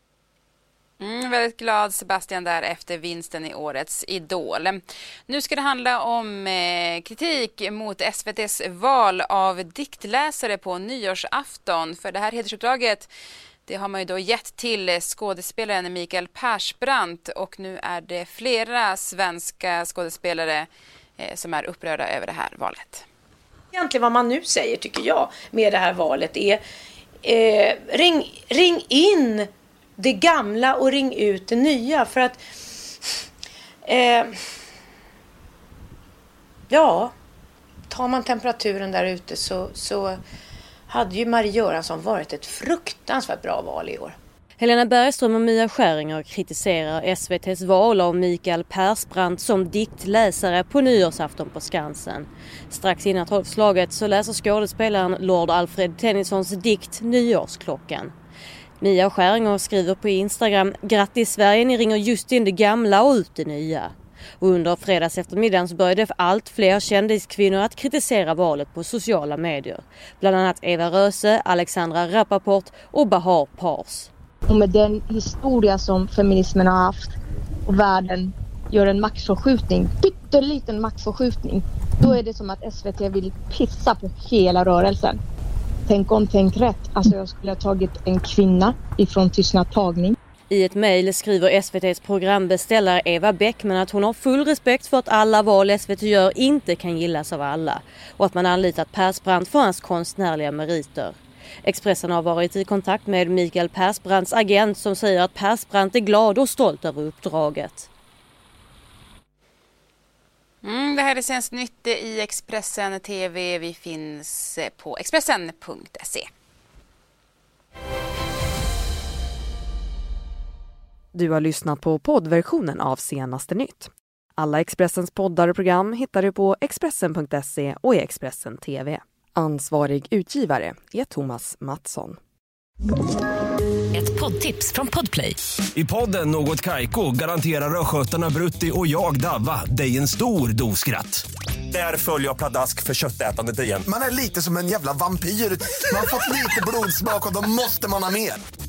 Mm, väldigt glad Sebastian där efter vinsten i årets Idol. Nu ska det handla om eh, kritik mot SVTs val av diktläsare på nyårsafton. För det här hedersuppdraget det har man ju då gett till skådespelaren Mikael Persbrandt och nu är det flera svenska skådespelare eh, som är upprörda över det här valet. Egentligen vad man nu säger tycker jag med det här valet är eh, ring, ring in det gamla och ring ut det nya för att eh, ja, tar man temperaturen där ute så, så hade ju Marie Göransson varit ett fruktansvärt bra val i år. Helena Bergström och Mia Skäringer kritiserar SVTs val av Mikael Persbrandt som diktläsare på nyårsafton på Skansen. Strax innan tolvslaget så läser skådespelaren Lord Alfred Tennysons dikt Nyårsklockan. Mia Skäringer skriver på Instagram Grattis Sverige, ni ringer just in det gamla och ut det nya. Och under fredags eftermiddagen så började allt fler kändiskvinnor att kritisera valet på sociala medier. Bland annat Eva Röse, Alexandra Rappaport och Bahar Pars. Och med den historia som feminismen har haft och världen gör en maktförskjutning, pytteliten maktförskjutning, då är det som att SVT vill pissa på hela rörelsen. Tänk om, tänk rätt. Alltså jag skulle ha tagit en kvinna ifrån Tystnad tagning. I ett mejl skriver SVTs programbeställare Eva Bäckman att hon har full respekt för att alla val SVT gör inte kan gillas av alla och att man anlitat Persbrandt för hans konstnärliga meriter. Expressen har varit i kontakt med Mikael Persbrandts agent som säger att Persbrandt är glad och stolt över uppdraget. Mm, det här är Svenskt Nytt i Expressen TV. Vi finns på Expressen.se. Du har lyssnat på poddversionen av Senaste nytt. Alla Expressens poddar och program hittar du på Expressen.se och i Expressen TV. Ansvarig utgivare är Thomas Mattsson. Ett poddtips från Podplay. I podden Något Kaiko garanterar östgötarna Brutti och jag, Davva, dig en stor dos skratt. Där följer jag pladask för köttätandet igen. Man är lite som en jävla vampyr. Man har fått lite blodsmak och då måste man ha mer.